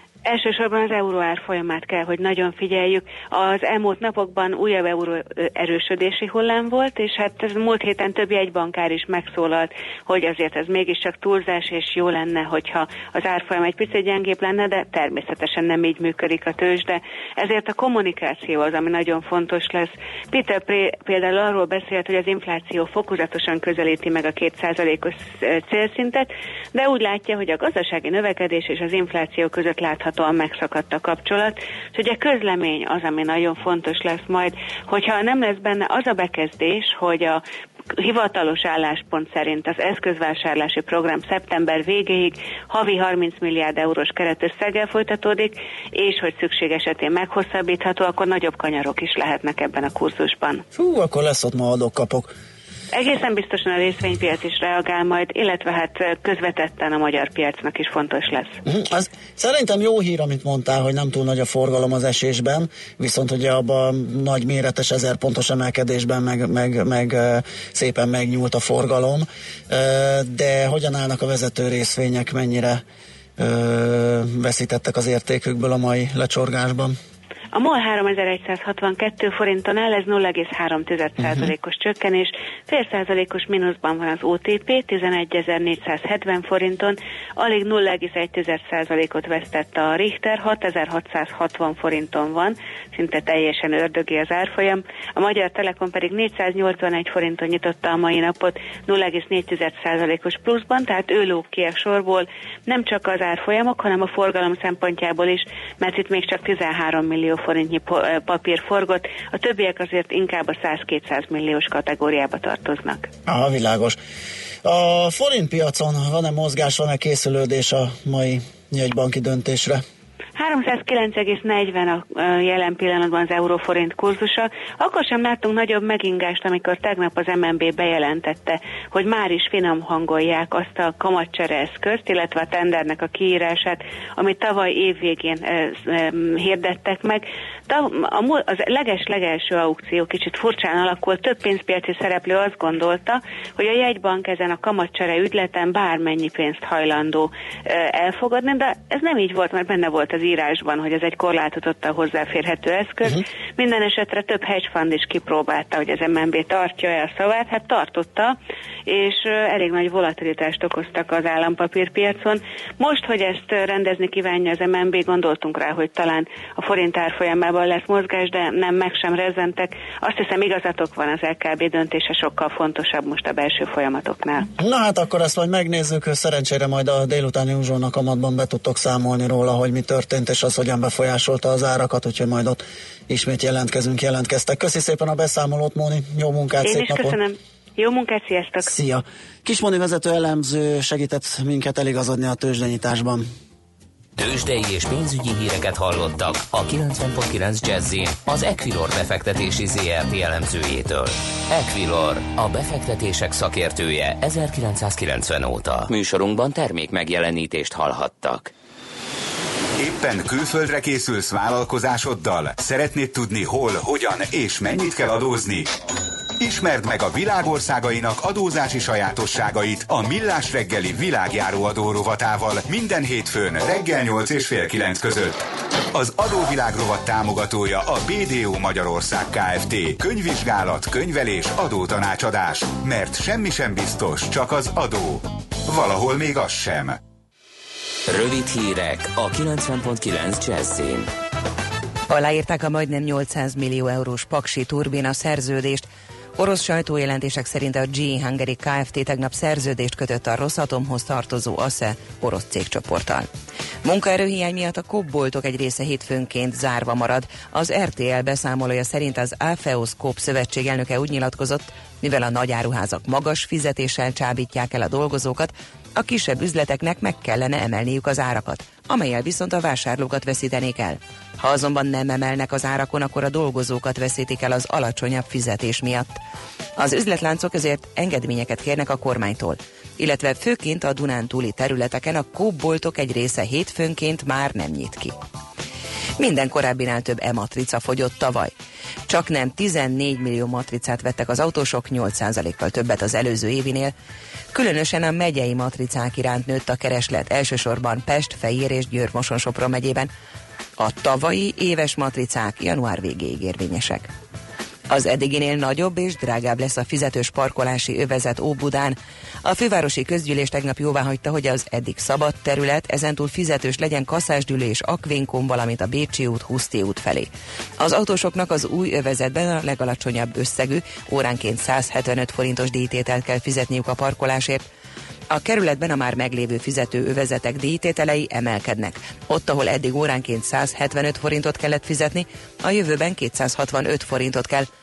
Elsősorban az euró árfolyamát kell, hogy nagyon figyeljük. Az elmúlt napokban újabb euró erősödési hullám volt, és hát ez múlt héten több jegybankár is megszólalt, hogy azért ez mégiscsak túlzás, és jó lenne, hogyha az árfolyam egy picit gyengébb lenne, de természetesen nem így működik a tőzs, de ezért a kommunikáció az, ami nagyon fontos lesz. Peter Pré- például arról beszélt, hogy az infláció fokozatosan közelíti meg a 2%-os célszintet, de úgy látja, hogy a gazdasági növekedés és az infláció között láthatóan megszakadt a kapcsolat. És ugye közlemény az, ami nagyon fontos lesz majd, hogyha nem lesz benne az a bekezdés, hogy a hivatalos álláspont szerint az eszközvásárlási program szeptember végéig havi 30 milliárd eurós keretösszeggel folytatódik, és hogy szükség esetén meghosszabbítható, akkor nagyobb kanyarok is lehetnek ebben a kurzusban. Fú, akkor lesz ott ma adok-kapok. Egészen biztosan a részvénypiac is reagál majd, illetve hát közvetetten a magyar piacnak is fontos lesz. Uh-huh. Az szerintem jó hír, amit mondtál, hogy nem túl nagy a forgalom az esésben, viszont ugye abban nagy méretes ezer pontos emelkedésben meg, meg, meg szépen megnyúlt a forgalom, de hogyan állnak a vezető részvények, mennyire veszítettek az értékükből a mai lecsorgásban? A MOL 3162 forinton áll, ez 0,3%-os csökkenés, fél százalékos mínuszban van az OTP, 11.470 forinton, alig 0,1%-ot vesztett a Richter, 6660 forinton van, szinte teljesen ördögi az árfolyam, a Magyar Telekom pedig 481 forinton nyitotta a mai napot 0,4%-os pluszban, tehát ő lóg ki a sorból, nem csak az árfolyamok, hanem a forgalom szempontjából is, mert itt még csak 13 millió forintnyi ö, papír forgott, a többiek azért inkább a 100-200 milliós kategóriába tartoznak. Aha, világos. A forint piacon van-e mozgás, van-e készülődés a mai jegybanki döntésre? 309,40 a jelen pillanatban az euróforint kurzusa. Akkor sem láttunk nagyobb megingást, amikor tegnap az MNB bejelentette, hogy már is finom hangolják azt a kamatcsere eszközt, illetve a tendernek a kiírását, amit tavaly évvégén hirdettek meg. A Az leges-legelső aukció kicsit furcsán alakult, több pénzpiaci szereplő azt gondolta, hogy a jegybank ezen a kamatcsere ügyleten bármennyi pénzt hajlandó elfogadni, de ez nem így volt, mert benne volt az írásban, hogy ez egy korlátozottan hozzáférhető eszköz. Uh-huh. Minden esetre több hedge fund is kipróbálta, hogy az MNB tartja-e a szavát, hát tartotta, és elég nagy volatilitást okoztak az állampapírpiacon. Most, hogy ezt rendezni kívánja az MNB, gondoltunk rá, hogy talán a forint árfolyamában lesz mozgás, de nem meg sem rezentek. Azt hiszem igazatok van, az LKB döntése sokkal fontosabb most a belső folyamatoknál. Na hát akkor ezt majd megnézzük, szerencsére majd a délutáni uzsónak amatban be tudtok számolni róla, hogy mi történt, és az hogyan befolyásolta az árakat, úgyhogy majd ott ismét jelentkezünk, jelentkeztek. Köszi szépen a beszámolót, Móni, jó munkát, Én szép is napot! köszönöm. Jó munkát, sziasztok! Szia! Kismoni vezető elemző segített minket eligazodni a tőzsdenyításban. Tőzsdei és pénzügyi híreket hallottak a 90.9 jazz az Equilor befektetési ZRT elemzőjétől. Equilor, a befektetések szakértője 1990 óta. Műsorunkban termék megjelenítést hallhattak. Éppen külföldre készülsz vállalkozásoddal? Szeretnéd tudni hol, hogyan és mennyit kell adózni? Ismerd meg a világországainak adózási sajátosságait a Millás reggeli világjáró adórovatával minden hétfőn reggel 8 és fél 9 között. Az adóvilág rovat támogatója a BDO Magyarország Kft. Könyvvizsgálat, könyvelés, adótanácsadás. Mert semmi sem biztos, csak az adó. Valahol még az sem. Rövid hírek a 90.9 Jazzin. Aláírták a majdnem 800 millió eurós paksi turbina szerződést, Orosz sajtójelentések szerint a G Hungary Kft. tegnap szerződést kötött a Rosszatomhoz tartozó ASZE orosz cégcsoporttal. Munkaerőhiány miatt a kopboltok egy része hétfőnként zárva marad. Az RTL beszámolója szerint az Alfeos Kop szövetség elnöke úgy nyilatkozott, mivel a nagyáruházak magas fizetéssel csábítják el a dolgozókat, a kisebb üzleteknek meg kellene emelniük az árakat, amelyel viszont a vásárlókat veszítenék el. Ha azonban nem emelnek az árakon, akkor a dolgozókat veszítik el az alacsonyabb fizetés miatt. Az üzletláncok ezért engedményeket kérnek a kormánytól, illetve főként a Dunántúli területeken a kóboltok egy része hétfőnként már nem nyit ki. Minden korábbinál több e-matrica fogyott tavaly. Csak nem 14 millió matricát vettek az autósok, 8%-kal többet az előző évinél. Különösen a megyei matricák iránt nőtt a kereslet, elsősorban Pest, Fejér és Győr Moson-Sopron megyében. A tavalyi éves matricák január végéig érvényesek. Az eddiginél nagyobb és drágább lesz a fizetős parkolási övezet Óbudán. A fővárosi közgyűlés tegnap jóvá hagyta, hogy az eddig szabad terület ezentúl fizetős legyen Kaszásdülő és Akvénkon, valamint a Bécsi út, Huszti út felé. Az autósoknak az új övezetben a legalacsonyabb összegű, óránként 175 forintos díjtételt kell fizetniük a parkolásért, a kerületben a már meglévő fizető övezetek díjtételei emelkednek. Ott, ahol eddig óránként 175 forintot kellett fizetni, a jövőben 265 forintot kell,